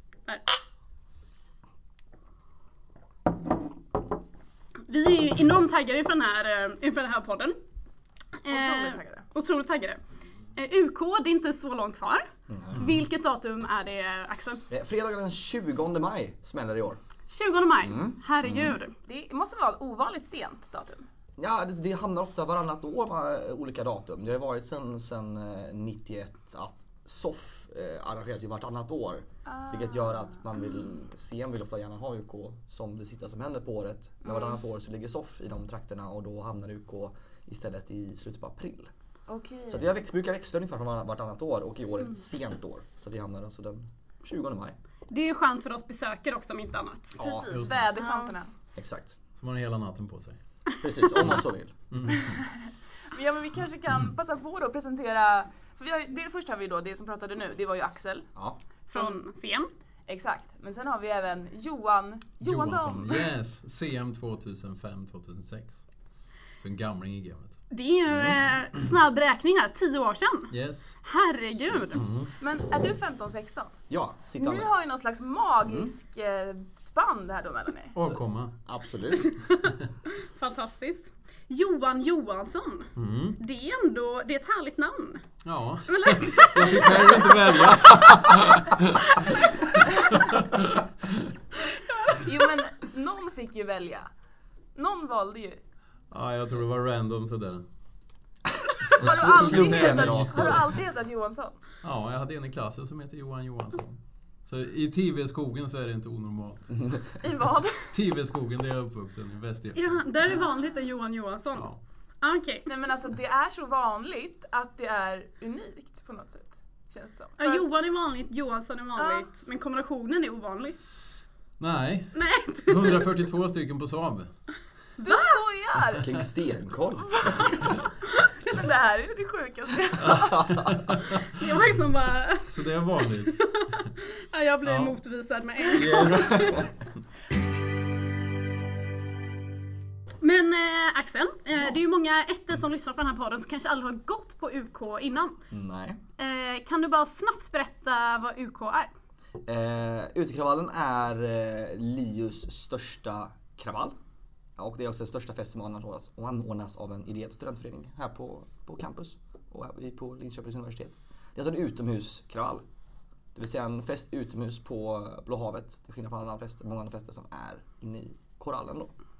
Vi är ju enormt taggade inför den här, eh, inför den här podden. Otroligt taggade. otroligt taggade. Eh, UK, det är inte så långt kvar. Mm. Vilket datum är det Axel? Eh, Fredagen den 20 maj smäller i år. 20 maj. Mm. Herregud. Det måste vara ett ovanligt sent datum. Ja, det, det hamnar ofta varannat år på eh, olika datum. Det har varit sen, sen eh, 91 att SOFF eh, arrangeras ju vartannat år. Vilket gör att man vill, CM vill ofta gärna ha UK som det sista som händer på året. Men vartannat år så ligger SOFF i de trakterna och då hamnar UK istället i slutet på april. Okej. Så det väx, brukar växla ungefär från varann- vartannat år och i år är ett sent år. Så det hamnar alltså den 20 maj. Det är ju skönt för oss besökare också om inte annat. Ja, Precis, just det. väderchanserna. exakt. Som har hela natten på sig. Precis, om man så vill. Ja men vi kanske kan passa på då att presentera, för vi har, ju- det första har vi då, det som pratade nu, det var ju Axel. Ja. Mm. Från CM. Exakt. Men sen har vi även Johan Johansson. Yes, CM 2005-2006. Så en gamling i gamet. Det är ju Mm. eh, snabb räkning här, 10 år sedan. Yes. Herregud. Mm. Men är du 15-16? Ja, sittande. Ni har ju någon slags magisk eh, band här då mellan er. Och komma. Absolut. Fantastiskt. Johan Johansson. Mm. Det är ändå, det är ett härligt namn. Ja, Eller? jag fick själv inte välja. Jo men någon fick ju välja. Någon valde ju. Ja, jag tror det var random sådär. En Har du aldrig hetat, har du slumgenerator. aldrig hetat Johansson? Ja, jag hade en i klassen som heter Johan Johansson. Så i TV-skogen så är det inte onormalt. I vad? TV-skogen där jag är uppvuxen i Västergötland. Ja, där är det vanligt att Johan Johansson. Ja. Ah, Okej. Nej men alltså det är så vanligt att det är unikt på något sätt. Känns det som. Ja, Johan är vanligt, Johansson är vanligt, men kombinationen är ovanlig. Nej, Nej, 142 stycken på Saab. Du skojar! Kring stenkoll. Men det här är det sjukaste. det var liksom bara... Så det är vanligt. Ja, jag blir Ja. motvisad med en Men eh, Axel, eh, det är ju många ettor som lyssnar på den här podden som kanske aldrig har gått på UK innan. Nej. Eh, kan du bara snabbt berätta vad UK är? Eh, Utekravallen är eh, Lius största kravall. Ja, Och det är också den största fest som anordnas, och anordnas av en ideell studentförening här på, på campus och här i- på Linköpings universitet. Det är alltså en utomhuskravall. Det vill säga en fest utomhus på Blå havet till skillnad från alla andra fester, många andra fester som är inne i korallen då.